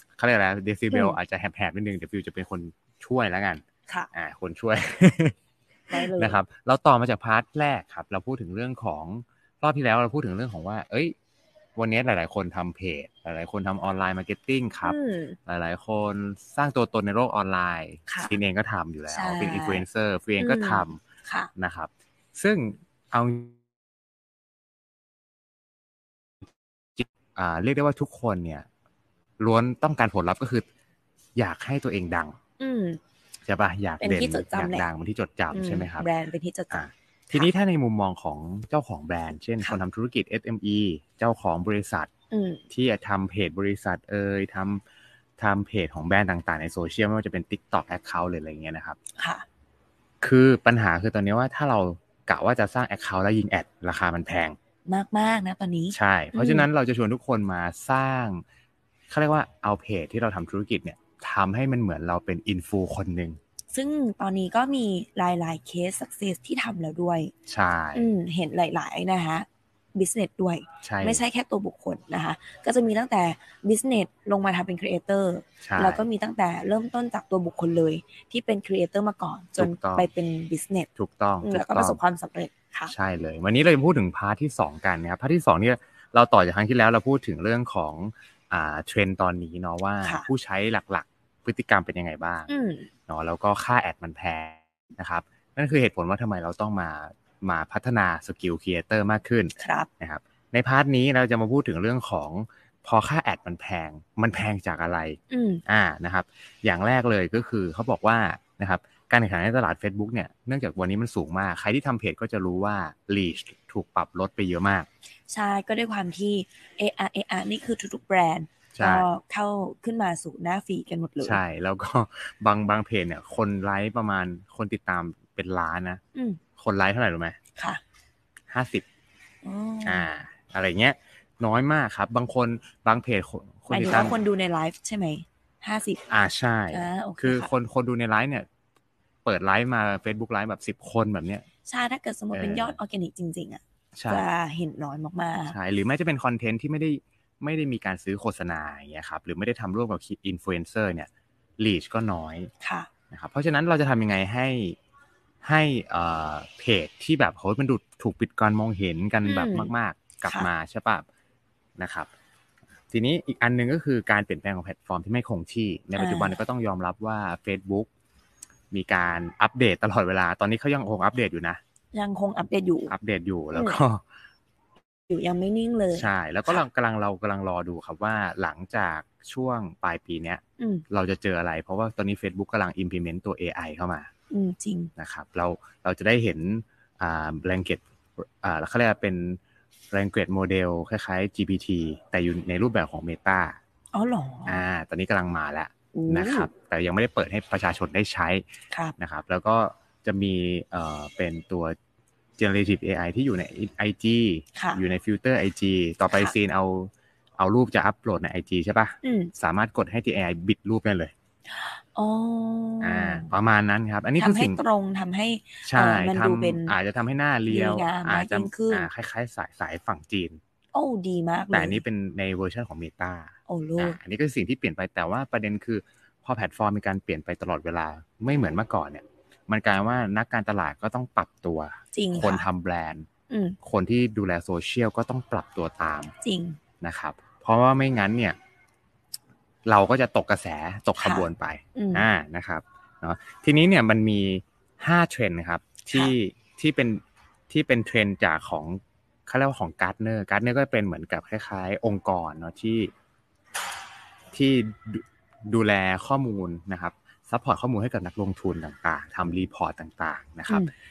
เขาเรียกอะไรเดซิเบล อืม อาจจะแหบๆนิดนึงเดี๋ยวฟิวจะเป็นคนช่วยแล้วกัน ค่ะ อ่า คนช่วย ได้เลย นะครับ เราต่อมาจากพาร์ทแรกครับ เราพูดถึงเรื่องของรอบที่แล้วเราพูดถึงเรื่องของว่า เอ้ย วันนี้หลาย ๆ คนทำเพจ หลาย ๆ คนทำออนไลน์มาร์เก็ตติ้งครับ อืม หลาย ๆ คนสร้างตัวตนในโลกออนไลน์ ค่ะ ฟินเองก็ทำอยู่แล้ ใช่ ว เป็นอินฟลูเอนเซอร์ฟินเองก็ อืม ทำ ค่ะ นะครับ ซึ่งเอาอ่าเรียกได้ว่าทุกคนเนี่ยล้วนต้องการผลลัพธ์ก็คือ อยากให้ตัวเองดัง อืม ใช่ปะอยาก เป็น เด่น ที่จด อยา จำ ก แหละ ดังเป็นที่จดจำใช่ไหมครับ แบรนด์เป็นที่จดจ อ่ะทีนี้ถ้าในมุมมองของเจ้าของแบรนด์ เช่นคค่ะนทำธุรกิจ SME เจ้าของบริษัท ำอืม ที่จะทำเพจบริษัทเอ่ยทำทำเพจของแบรนด์ต่างๆ ในโซเชียลไม่ว่าจะเป็น TikTok Account หรืออะไรเงี้ยนะครับ ค่ะ คือปัญหาคือตอนนี้ว่าถ้าเรากะว่าจะสร้าง Account แล้วยิงแอดราคามันแพง มากมากๆนะตอนนี้ ใช่ เพราะฉะนั้นเราจะชวนทุกคนมาสร้างเขาเรียกว่าเอาเพจที่เราทำธุรกิจเนี่ยทำให้มันเหมือนเราเป็นอินฟูคนหนึ่ง ซึ่งตอนนี้ก็มีหลายๆเคส success ที่ทำแล้วด้วย ใช่ อืม เห็นหลาย ๆ นะคะ business ด้วย ใช่ ไม่ใช่แค่ตัวบุคคลนะคะ ก็จะมีตั้งแต่ business ลงมาทำเป็นครีเอเตอร์ ใช่ แล้วก็มีตั้งแต่เริ่มต้นจากตัวบุคคลเลย ที่เป็นครีเอเตอร์มาก่อน จน ถูกต้อง ไปเป็น business ถูกต้อง อืม ถู แล้ว ก ก็ ต้อง ประสบความสำเร็จค่ะ ใช่เลย วันนี้เราจะพูดถึงพาร์ทที่ 2 กันนะครับพาร์ทที่ 2 เนี่ยเราต่อจากครั้งที่แล้วเราพูดถึงเรื่องของอ่าเทรนด์ตอนนี้เนาะว่า ค่ะ ผู้ใช้หลักๆ พฤติกรรมเป็นยังไงบ้าง อืม เนาะแล้วก็ค่าแอดมันแพงนะครับนั่นคือเหตุผลว่าทำไมเราต้องมามาพัฒนาสกิลครีเอเตอร์มากขึ้น ครับ นะครับในพาร์ทนี้เราจะมาพูดถึงเรื่องของพอค่าแอดมันแพงมันแพงจากอะไร อืม อ่านะครับ อย่างแรกเลยก็คือเขาบอกว่านะครับการแข่งขันในตลาด Facebook เนี่ยเนื่องจากวันนี้มันสูงมาก ใครที่ทำเพจก็จะรู้ว่า reach ถูกปรับลดไปเยอะมาก ใช่ ก็ด้วยความที่ AR AR นี่คือทุกๆแบรนด์ ใช่ ก็เข้าขึ้นมาสู่หน้าฟีดกันหมดเลย ใช่แล้วก็ บางบางเพจเนี่ย คนไลค์ประมาณคนติดตามเป็นล้านนะ อืม คนไลค์เท่าไหร่รู้ไหม ค่ะ ห้าสิบ อ๋ออ อ่า อะไรเงี้ย น้อยมากครับ บางคนบางเพจคนค ห น มาย ติ ถึ ด ง ตาม ว่าคนดูในไลฟ์ใช่ไหมห้าสิบ อ่าใช่ อ่าโอเค คือ ค่ะ คนคนดูในไลฟ์เนี่ย เปิดไลฟ์มา Facebook ไลฟ์แบบสิบ10 คนแบบเนี้ย ใช่ถ้าเกิดสมมติเป็น เออ ยอดออร์แกนิกจริง ๆ อ่ะ ใช่ จะเห็นน้อยมาก ใช่หรือไม่จะเป็นคอนเทนต์ที่ไม่ได้ไม่ได้มีการซื้อโฆษณาอย่างเงี้ยครับหรือไม่ได้ทำร่วมกับอินฟลูเอนเซอร์เนี่ยลีชก็น้อย ๆ ค่ะ นะครับเพราะฉะนั้นเราจะทำยังไงให้ให้เอ่อเพจที่แบบโหยมันดูถูกปิดการมองเห็นกัน อืม แบบมาก ๆ กลับ ค่ะ มาใช่ปะนะครับ ทีนี้อีกอันหนึ่งก็คือการเปลี่ยนแปลงของแพลตฟอร์มที่ไม่คงที่ ในปัจจุบันก็ต้องยอมรับว่า Facebook มีการอัปเดตตลอดเวลา ตอนนี้เขายังคงอัปเดตอยู่นะ ยังคงอัปเดตอยู่ อัปเดตอยู่แล้วก็ อยู่ยังไม่นิ่งเลย ใช่ แล้วก็ ค่ะ เรากำลังเรากำลังรอดูครับว่าหลังจากช่วงปลายปีเนี้ย อืม เราจะเจออะไร เพราะว่าตอนนี้ Facebook กำลัง implement ตัว AI เข้ามา อืมจริง นะครับเราเราจะได้เห็นอ่า blanket อ่าเขาเรียกว่าเป็น language model คล้ายๆ GPT แต่อยู่ในรูปแบบของ Meta อ๋อเหรอ อ่าตอนนี้กำลังมาแล้ว อู้ นะครับแต่ยังไม่ได้เปิดให้ประชาชนได้ใช้ ครับ นะครับแล้วก็จะมีเอ่อเป็นตัว generative AI ที่อยู่ใน IG ค่ะ อยู่ในฟิลเตอร์ IG ต่อไป ค่ะ ซีนเอาเอารูปจะอัปโหลดใน IG ใช่ปะ อืม สามารถกดให้ที่ AI บิดรูปได้เลย อ๋ออ อ่าประมาณนั้นครับ อันนี้คือ ทำให้ สิ่ง ตรงทำให้ ใช่ เอ่อมันดูเป็น ทำอาจจะทำให้หน้าเรียว ดีงามมาก อาจจะ ยิ่งขึ้น อ่าคล้าย ๆ สายสายฝั่งจีน โอ้ดีมากเลย แต่อันนี้เป็นในเวอร์ชันของ Meta โอ้โล อ่าก อันนี้ก็คือสิ่งที่เปลี่ยนไปแต่ว่าประเด็นคือ พอแพลตฟอร์มมีการเปลี่ยนไปตลอดเวลาไม่เหมือนเมื่อก่อนเนี่ยมันกลายว่านักการตลาดก็ต้องปรับตัว จริง คน ค่ะ ทำแบรนด์ อืม คนที่ดูแลโซเชียลก็ต้องปรับตัวตาม จริง นะครับ เพราะว่าไม่งั้นเนี่ย เราก็จะตกกระแสตกข ค่ะ บวนไป อืม อ่านะครับเนาะทีนี้เนี่ยมันมี5เทรนด์นะครับ ที่ที่เป็นที่เป็นเทรนด์จากของเขาเรียกว่าของการ์ดเนอร์การ์ดเนอร์ก็เป็นเหมือนกับคล้ายๆ องค์กรเนาะที่ที่ดูดูแลข้อมูลนะครับซัพพอร์ตข้อมูลให้กับนักลงทุนต่างๆทำรีพอร์ตต่างๆนะครับ อืม